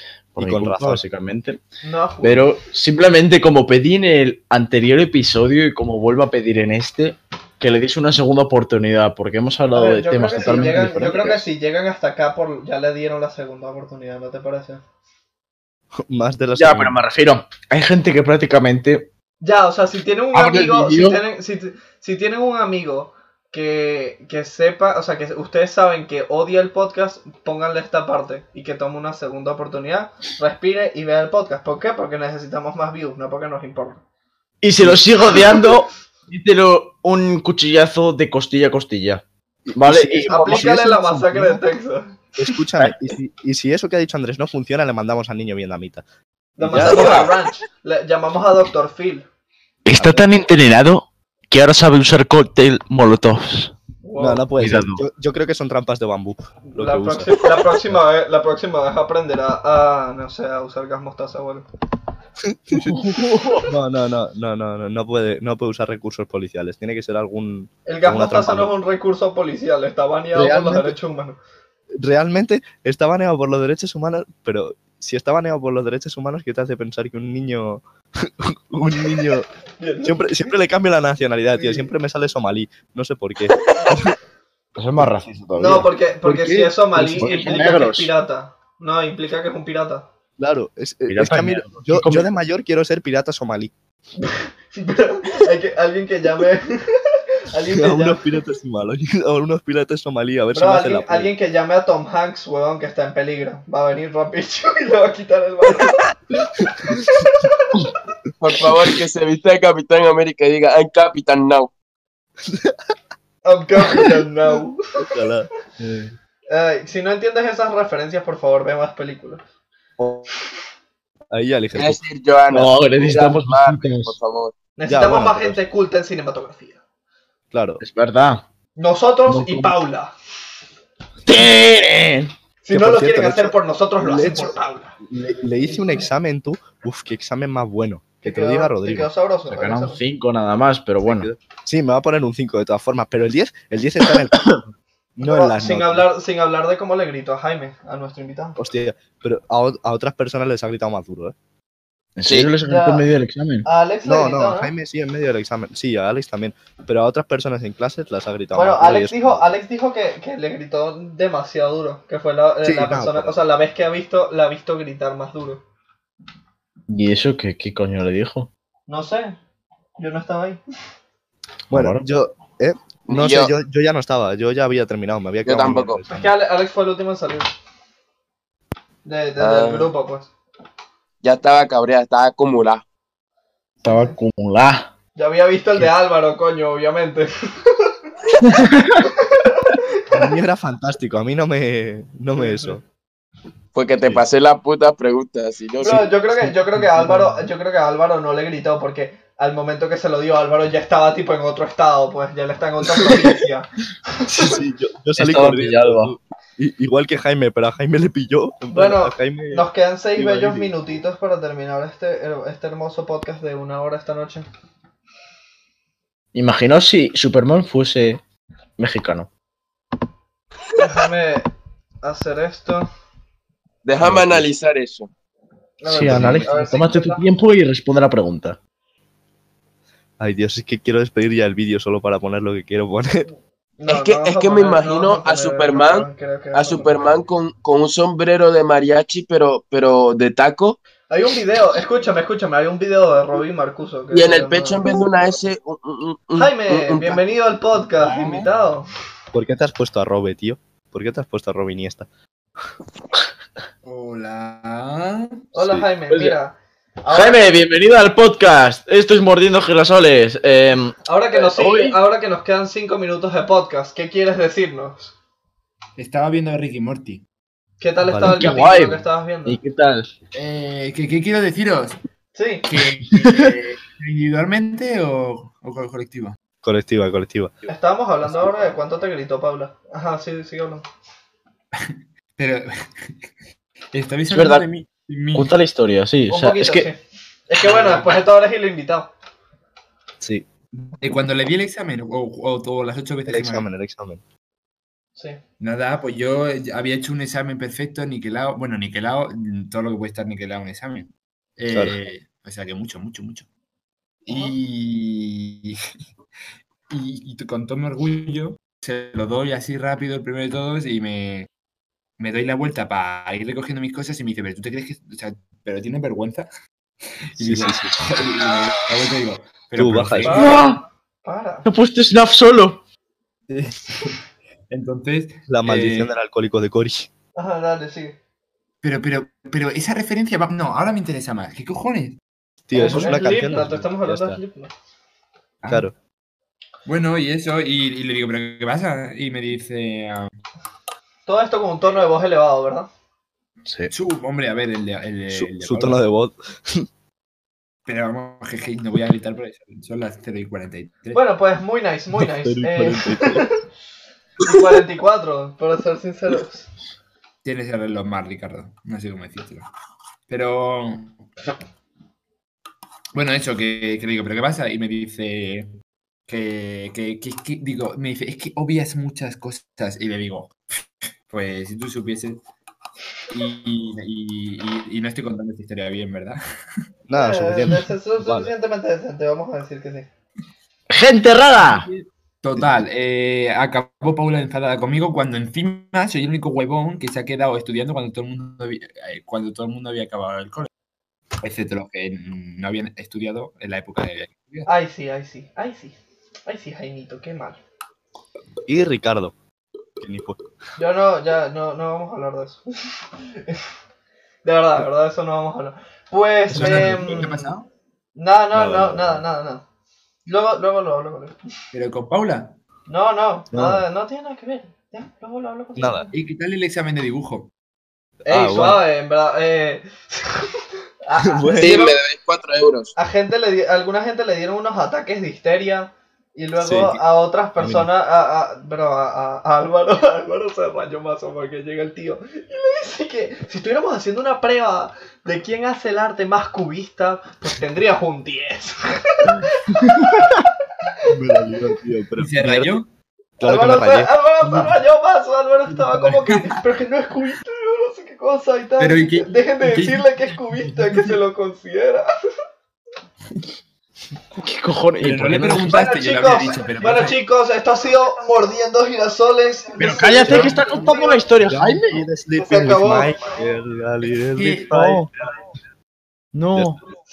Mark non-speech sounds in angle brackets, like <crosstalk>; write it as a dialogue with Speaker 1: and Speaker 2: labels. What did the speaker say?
Speaker 1: Por
Speaker 2: Y
Speaker 1: mi
Speaker 2: con
Speaker 1: culpa,
Speaker 2: razón.
Speaker 1: básicamente.
Speaker 3: No, ju-
Speaker 1: Pero simplemente como pedí en el anterior episodio y como vuelvo a pedir en este, que le deis una segunda oportunidad, porque hemos
Speaker 3: A
Speaker 1: hablado
Speaker 3: ver,
Speaker 1: de
Speaker 3: yo, creo
Speaker 1: temas
Speaker 3: que si
Speaker 1: totalmente
Speaker 3: llegan, yo
Speaker 1: diferentes.
Speaker 3: creo que si llegan hasta acá, por, ya le dieron la segunda oportunidad, ¿no te parece?
Speaker 2: Más de las.
Speaker 1: Ya, pero me refiero, hay gente que prácticamente...
Speaker 3: Ya, o sea, si tienen un
Speaker 2: Ah,
Speaker 1: Abre el
Speaker 3: amigo, si
Speaker 1: vídeo.
Speaker 3: tienen, si, si tienen un amigo que, que sepa, o sea, que ustedes saben que odia el podcast, pónganle esta parte y que tome una segunda oportunidad, respire y vea el podcast. ¿Por qué? Porque necesitamos más views, no porque nos importa.
Speaker 1: Y si lo
Speaker 3: <laughs>
Speaker 1: sigo odiando, dítelo un cuchillazo de costilla a costilla. ¿Vale?
Speaker 2: Sí,
Speaker 1: Y-
Speaker 2: sí,
Speaker 1: vamos,
Speaker 3: Aplícale
Speaker 2: eso
Speaker 3: la
Speaker 2: es un
Speaker 3: masacre de
Speaker 2: problema.
Speaker 3: Texas. <laughs>
Speaker 2: Escúchame, y si, y si eso que ha dicho Andrés no funciona, le mandamos al niño vietnamita.
Speaker 3: La
Speaker 2: Ya,
Speaker 3: masacre
Speaker 2: ya.
Speaker 3: de Ranch. Le llamamos a Dr. Phil.
Speaker 1: Está tan enterado que ahora sabe usar cóctel molotov.
Speaker 3: Wow.
Speaker 2: No, no puede ser.
Speaker 1: Cuidado.
Speaker 2: Yo, yo creo que son trampas de bambú. Lo
Speaker 3: la,
Speaker 2: que usa.
Speaker 3: próxima, la próxima vez, la próxima vez aprenderá a, no sé, a usar gas mostaza o algo.
Speaker 2: <laughs> No, no, no, no, no, no, no puede, no puede usar recursos policiales. Tiene que ser algún.
Speaker 3: El gas
Speaker 2: Como una
Speaker 3: mostaza
Speaker 2: trampa,
Speaker 3: no es un recurso policial, está baneado por
Speaker 2: Realmente-
Speaker 3: los derechos humanos.
Speaker 2: Realmente está baneado por los derechos humanos, pero si está baneado por los derechos humanos, ¿qué te hace pensar que un niño, <laughs> un niño Siempre, siempre le cambio la nacionalidad, tío.
Speaker 3: Sí.
Speaker 2: Siempre me sale somalí. No sé por qué.
Speaker 1: Eso es más racista todavía.
Speaker 3: No, porque, porque
Speaker 2: ¿Por qué?
Speaker 3: si es somalí,
Speaker 2: Pues porque
Speaker 1: son
Speaker 3: implica que es
Speaker 1: negros.
Speaker 3: pirata. No, implica que es un pirata.
Speaker 2: Claro, es, es
Speaker 1: Pirata
Speaker 2: que a mí-
Speaker 1: mierda.
Speaker 2: yo,
Speaker 1: Sí, come-
Speaker 2: yo de mayor quiero ser pirata somalí.
Speaker 3: Hay que, alguien que llame. <laughs>
Speaker 2: <laughs>
Speaker 3: alguien,
Speaker 2: A
Speaker 3: que llame
Speaker 2: unos piratas <laughs> somalí. A unos piratas somalí, a ver si
Speaker 3: Bro,
Speaker 2: me hacen
Speaker 3: alguien,
Speaker 2: la prueba.
Speaker 3: alguien que llame a Tom Hanks, huevón, que está en peligro. Va a venir Rapicho <laughs> y le va a quitar el balón.
Speaker 4: Por favor, que se vista de Capitán América y diga, I'm Capitán Now.
Speaker 3: I'm Captain Now.
Speaker 2: Ojalá. Eh,
Speaker 3: Ay, si no entiendes esas referencias, por favor, ve más películas.
Speaker 2: Ahí ya elige.
Speaker 4: Es decir, Joana.
Speaker 1: No, necesitamos
Speaker 4: Mira,
Speaker 1: más.
Speaker 4: Marvel, Por favor.
Speaker 3: Necesitamos
Speaker 2: bueno,
Speaker 3: más
Speaker 2: pero-
Speaker 3: gente culta en cinematografía.
Speaker 2: Claro.
Speaker 1: Es verdad.
Speaker 3: Nosotros
Speaker 1: No,
Speaker 3: y
Speaker 1: como-
Speaker 3: Paula.
Speaker 1: ¡Teren!
Speaker 3: Si
Speaker 2: Que,
Speaker 3: no
Speaker 2: por
Speaker 3: lo
Speaker 2: cierto,
Speaker 3: quieren
Speaker 2: de
Speaker 3: hacer
Speaker 2: hecho-
Speaker 3: por nosotros, lo
Speaker 2: de
Speaker 3: hacen
Speaker 2: hecho-
Speaker 3: por Paula.
Speaker 2: Le, le hice un examen tú. Uf, qué examen más bueno. Que te lo
Speaker 3: quedó-
Speaker 2: diga
Speaker 3: Te quedó
Speaker 2: Rodrigo.
Speaker 3: sabroso. ¿verdad?
Speaker 1: Sacaron 5 nada más, pero bueno.
Speaker 2: Sí, me va a poner un 5 de todas formas. Pero el 10, el 10 está en el.
Speaker 3: <laughs>
Speaker 2: No en las
Speaker 3: sin,
Speaker 2: notas.
Speaker 3: hablar, sin hablar de cómo le gritó a Jaime, a nuestro invitado.
Speaker 2: Hostia, pero a, o- a otras personas les ha gritado más duro, ¿eh?
Speaker 1: ¿En
Speaker 4: Sí.
Speaker 1: serio les
Speaker 3: Ya.
Speaker 1: gritó en medio del examen?
Speaker 3: A Alex le
Speaker 2: No,
Speaker 3: gritó,
Speaker 2: no, a Jaime sí, en medio del examen. Sí, a Alex también. Pero a otras personas en clases las ha gritado.
Speaker 3: Bueno,
Speaker 2: más duro y
Speaker 3: Alex
Speaker 2: eso-
Speaker 3: dijo, Alex dijo que, que le gritó demasiado duro, que fue la, eh,
Speaker 2: Sí,
Speaker 3: la
Speaker 2: no,
Speaker 3: persona,
Speaker 2: pero-
Speaker 3: o sea, la vez que ha visto, la ha visto gritar más duro.
Speaker 1: ¿Y eso qué, qué coño le dijo?
Speaker 3: No sé, yo no estaba ahí.
Speaker 2: Bueno,
Speaker 1: Ahora.
Speaker 2: yo. ¿eh? No
Speaker 4: Ni
Speaker 2: sé,
Speaker 4: yo.
Speaker 2: yo, yo ya no estaba. Yo ya había terminado. Me había
Speaker 4: Yo
Speaker 2: quedado muy
Speaker 4: tampoco.
Speaker 2: mal del
Speaker 3: Es que
Speaker 2: examen.
Speaker 3: Ale- Alex fue el último en salir. De, de-
Speaker 4: Ah.
Speaker 3: Del grupo, pues.
Speaker 4: Ya estaba cabreada, estaba acumulada.
Speaker 1: Estaba acumulada.
Speaker 3: Ya había visto el de Álvaro, coño, obviamente.
Speaker 2: A mí era fantástico. A mí no me. No me eso.
Speaker 4: Porque te
Speaker 2: Sí.
Speaker 4: pasé la puta pregunta, si no,
Speaker 3: Bro, yo creo que, yo creo que Álvaro, yo creo que Álvaro no le gritó porque al momento que se lo dio Álvaro ya estaba tipo en otro estado, pues ya le está en
Speaker 2: <laughs>
Speaker 3: otra provincia.
Speaker 2: Sí, sí, yo, yo salí
Speaker 4: Estaba
Speaker 2: corriendo. I- Igual que Jaime, pero a Jaime le pilló. en plan,
Speaker 3: Bueno,
Speaker 2: a Jaime-
Speaker 3: Nos quedan seis
Speaker 2: Sí,
Speaker 3: bellos
Speaker 2: sí.
Speaker 3: minutitos para terminar este, este hermoso podcast de una hora esta
Speaker 2: <laughs>
Speaker 3: noche.
Speaker 1: Imaginaos si Superman fuese mexicano.
Speaker 3: Déjame hacer esto.
Speaker 4: Déjame analizar eso.
Speaker 3: A ver,
Speaker 1: sí,
Speaker 3: a ver
Speaker 1: analiza.
Speaker 3: si
Speaker 1: Tómate tu
Speaker 3: encuentra-
Speaker 1: tiempo y responde la pregunta.
Speaker 2: Ay, Dios, es que quiero despedir ya el vídeo solo para poner lo que quiero poner. <laughs>
Speaker 3: No,
Speaker 4: Es que-
Speaker 3: no vamos
Speaker 4: es que
Speaker 3: a
Speaker 4: me
Speaker 3: poner- no
Speaker 4: imagino
Speaker 3: vamos
Speaker 4: a
Speaker 3: poner-
Speaker 4: Superman-
Speaker 3: no, creo que
Speaker 4: A
Speaker 3: vamos
Speaker 4: Superman con, con un sombrero de mariachi, pero, pero de taco.
Speaker 3: Hay un video, escúchame, escúchame, hay un video de Robin Marcuso. que-
Speaker 4: Y en el pecho, en vez de una S, un- un- un-
Speaker 3: Jaime,
Speaker 4: un- un-
Speaker 3: bienvenido al podcast, invitado.
Speaker 2: ¿Por qué te has puesto a Robe, tío? ¿Por qué te has puesto a Robe Iniesta?
Speaker 5: Hola.
Speaker 3: Hola
Speaker 2: Sí.
Speaker 3: Jaime,
Speaker 1: Oye.
Speaker 3: mira. Ahora,
Speaker 1: Jaime, bienvenido al podcast. Esto es Mordiendo Girasoles. Em,
Speaker 3: ahora que nos sigue-
Speaker 1: Hoy-
Speaker 3: ahora que nos quedan cinco minutos de podcast, ¿qué quieres decirnos?
Speaker 5: Estaba viendo a Ricky Morty.
Speaker 3: ¿Qué tal
Speaker 2: Vale.
Speaker 3: estaba el
Speaker 1: Qué
Speaker 3: capítulo
Speaker 1: guay.
Speaker 3: que estabas viendo?
Speaker 1: ¿Y qué tal?
Speaker 5: Eh, ¿qué, qué quiero deciros?
Speaker 3: Sí,
Speaker 5: ¿Que, eh, individualmente o, o co- colectivo?
Speaker 2: Colectiva, colectiva.
Speaker 3: estábamos hablando ahora de cuánto te gritó Paula. Ajá, sí, sigue hablando.
Speaker 5: Pero. <laughs> Estabais
Speaker 1: Es
Speaker 5: hablando
Speaker 1: verdad.
Speaker 5: de mí. de mí.
Speaker 1: Cuenta la historia, sí.
Speaker 3: Un
Speaker 1: o sea,
Speaker 3: poquito,
Speaker 1: es que
Speaker 3: sí. Es que bueno, después de todo eres el invitado.
Speaker 2: Sí,
Speaker 5: Eh, cuando le di el examen, o, o- o las ocho veces
Speaker 2: el
Speaker 5: que me-
Speaker 2: examen, el examen.
Speaker 3: Sí.
Speaker 5: Nada, pues yo eh, había hecho un examen perfecto, niquelado, bueno, niquelado, mm, todo lo que puede estar niquelado en un examen.
Speaker 2: Claro.
Speaker 5: Eh, o sea que mucho, mucho, mucho. Y, <laughs> y, y con todo mi orgullo se lo doy así rápido el primero de todos y me, me doy la vuelta para ir recogiendo mis cosas y me dice, pero tú te crees que, o sea, pero tienes vergüenza. <laughs> Y
Speaker 2: Sí,
Speaker 5: digo,
Speaker 2: sí, sí.
Speaker 5: <laughs> y me doy la vuelta y digo, pero
Speaker 2: Tú
Speaker 5: profe,
Speaker 2: bajas.
Speaker 3: Para. para.
Speaker 1: he puesto Snap solo.
Speaker 5: Entonces,
Speaker 2: La maldición
Speaker 5: Eh,
Speaker 2: del alcohólico de Cory.
Speaker 3: Ajá, dale, sigue.
Speaker 5: pero, pero, pero esa referencia va, no, ahora me interesa más, ¿qué cojones?
Speaker 2: <laughs> Tío, eso es una
Speaker 3: Slipknot,
Speaker 2: canción. de Slipknot,
Speaker 3: estamos
Speaker 2: ya
Speaker 3: hablando de
Speaker 2: está.
Speaker 3: Slipknot.
Speaker 5: Ah.
Speaker 2: Claro.
Speaker 5: Bueno, y eso, y, y le digo, ¿pero qué pasa? Y me dice, ah,
Speaker 3: Todo esto con un tono de voz elevado, ¿verdad?
Speaker 5: su, hombre, a ver, el de. El de-
Speaker 2: Su,
Speaker 5: el eh, de
Speaker 2: su
Speaker 5: Pablo".
Speaker 2: tono de voz.
Speaker 5: Pero vamos, jeje, no voy a gritar por eso. Son las 0 y 43.
Speaker 3: Bueno, pues muy nice, muy nice. Eh, <laughs>
Speaker 2: 43.
Speaker 3: 44, para ser sinceros.
Speaker 5: Tienes el reloj más, Ricardo. No sé cómo decírtelo. Pero. Bueno, eso, que, que le digo, ¿pero qué pasa? Y me dice. Que, que, que, que- digo, me dice, es que obvias muchas cosas. Y le digo, pues si tú supieses. Y, y- y- y no estoy contando esta historia bien, ¿verdad?
Speaker 2: Nada,
Speaker 3: Eh,
Speaker 2: Ah, suficiente.
Speaker 3: es- es su-
Speaker 2: Vale.
Speaker 3: Suficientemente decente, vamos a decir que sí.
Speaker 1: ¡Gente rara!
Speaker 5: Total, eh, acabó Paula enfadada conmigo cuando encima soy el único huevón que se ha quedado estudiando cuando todo el mundo había, eh, cuando todo el mundo había acabado el cole, excepto los que mm, no habían estudiado en la época de
Speaker 3: Ay, sí, ay, sí, ay, sí. Ay, sí, Jaimito, qué mal.
Speaker 2: Y Ricardo. que
Speaker 5: <laughs>
Speaker 2: ni fue.
Speaker 3: Yo no, ya, no, no vamos a hablar de eso. De verdad, de verdad, eso no vamos a hablar. Pues,
Speaker 5: Eso no,
Speaker 3: eh,
Speaker 5: ¿qué ha pasado?
Speaker 3: nada, no,
Speaker 2: Nada,
Speaker 3: no,
Speaker 2: nada,
Speaker 3: nada, nada, nada. Luego, luego lo hablo, luego.
Speaker 5: Pero con Paula,
Speaker 3: No, no,
Speaker 2: No.
Speaker 3: nada, no tiene nada que ver. Ya, luego lo hablo con
Speaker 2: Nada.
Speaker 5: ¿y qué tal el examen de dibujo?
Speaker 3: Ey,
Speaker 2: Ah, bueno.
Speaker 3: suave, en verdad, eh. Ah, ah,
Speaker 2: Bueno.
Speaker 4: Sí, me debéis 4 euros.
Speaker 3: a gente le di- a alguna gente le dieron unos ataques de histeria y luego
Speaker 2: Sí.
Speaker 3: a otras personas a, a- pero a, a- a Álvaro <laughs> a Álvaro se rayó más porque llega el tío y le dice que si estuviéramos haciendo una prueba de quién hace el arte más cubista pues tendrías un 10
Speaker 2: Me la lió, tío, pero-
Speaker 5: ¿Y se rayó?
Speaker 2: Claro que me
Speaker 3: Álvaro, se,
Speaker 2: rayé. Mm.
Speaker 3: Álvaro se rayó más Álvaro
Speaker 2: <laughs>
Speaker 3: estaba como que pero que no es cubista no sé qué cosa y tal
Speaker 5: Pero ¿y qué-
Speaker 3: dejen de
Speaker 5: y qué-
Speaker 3: decirle que es cubista que se lo
Speaker 2: <laughs>
Speaker 3: considera
Speaker 1: ¿Qué cojones?
Speaker 5: Pero
Speaker 1: ¿Y
Speaker 5: no
Speaker 1: por
Speaker 5: le
Speaker 1: qué no-
Speaker 5: preguntaste,
Speaker 3: Bueno,
Speaker 5: yo le había
Speaker 3: chicos,
Speaker 5: dicho, pero
Speaker 3: Bueno
Speaker 5: pasa-
Speaker 3: chicos, esto ha sido Mordiendo Girasoles.
Speaker 1: Pero cállate que está contando la historia, Jaime.
Speaker 3: Se acabó.
Speaker 5: Sí,
Speaker 1: No.